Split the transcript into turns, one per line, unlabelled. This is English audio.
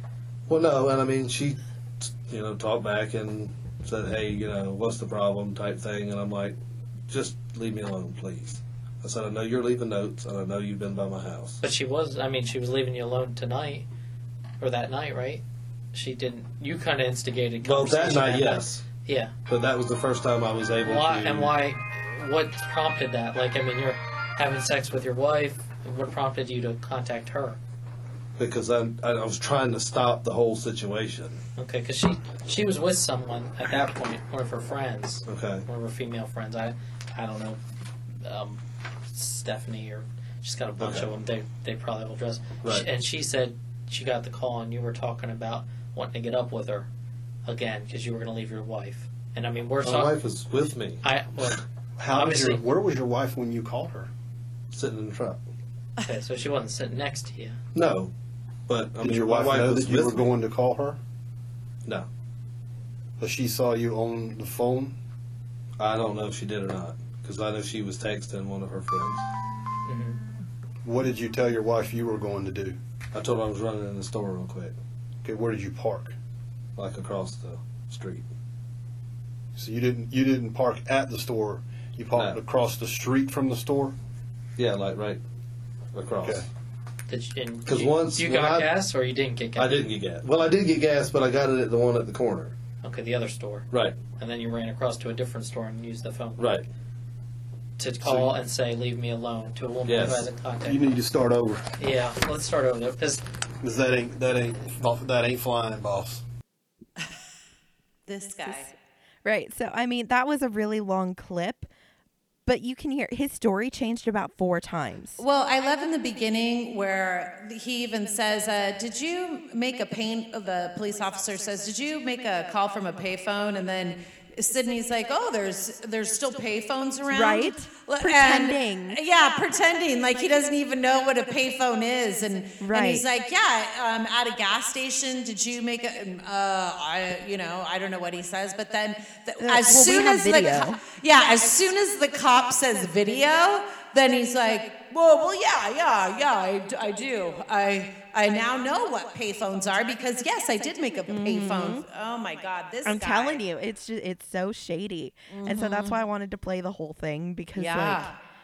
Well, no, and I mean she, you know, talked back and said, "Hey, you know, what's the problem?" type thing, and I'm like, "Just leave me alone, please." I said, "I know you're leaving notes, and I know you've been by my house."
But she was. I mean, she was leaving you alone tonight, or that night, right? She didn't. You kind of instigated.
Well, that
conversation
night,
that
yes,
Yeah.
but that was the first time I was able
Why
to.
and why? What prompted that? Like, I mean, you're having sex with your wife. What prompted you to contact her?
Because I, I was trying to stop the whole situation.
Okay, because she she was with someone at that point, one of her friends,
Okay.
one of her female friends. I I don't know, um, Stephanie or she's got a bunch
Okay.
of them. They they probably will dress.
Right.
and she said she got the call and you were talking about wanting to get up with her again because you were going to leave your wife. And I mean, we're
My
talking.
wife was with me,
I well,
How did
Obviously-
your, where was your wife when you called her?
sitting in the truck.
okay, so she wasn't sitting next to you.
No, but I
Did
mean,
your
my
wife, know
was
that you
with
were
me.
going to call her?
No,
But she saw you on the phone.
I don't know if she did or not because I know she was texting one of her friends. Mm-hmm.
What did you tell your wife you were going to do?
I told her I was running in the store real quick,
Okay, where did you park?
like across the street.
So you didn't you didn't park at the store. You parked
No.
across the street from the store.
Yeah, like right across.
Okay.
Did you, and
'Cause
you,
once
you
when
got
I-
gas or you didn't get gas?
I didn't get gas. Well, I did get gas, but I got it at the one at the corner.
Okay, the other store,
Right,
and then you ran across to a different store and used the phone
right.
to call and say, "Leave me alone" to a woman
Yes.
who hasn't contacted.
You need to start over.
Yeah, let's start over Because
that ain't that ain't that ain't flying, boss.
This guy.
Right. So, I mean, that was a really long clip, but you can hear his story changed about four times.
Well, I love in the beginning where he even says, uh, "Did you make a pain?" The police officer says, "Did you make a call from a payphone?" And then Sidney's like, "Oh, there's there's still payphones around,
Right.
And-
Pretending.
yeah, pretending like he doesn't even know what a payphone is, and and he's like, "Yeah, um, at a gas station, did you make a? Uh, I, you know, I don't know what he says, but then the, as
"Well,
soon as the
video."
co- yeah, as soon as the cop says video, then he's like, well, well, yeah, yeah, yeah, I, I do. I I now know what payphones are because yes, I did make a payphone. Oh my God, this
Mm-hmm. I'm
guy.
telling you, it's just it's so shady, and so that's why I wanted to play the whole thing because like
Yeah.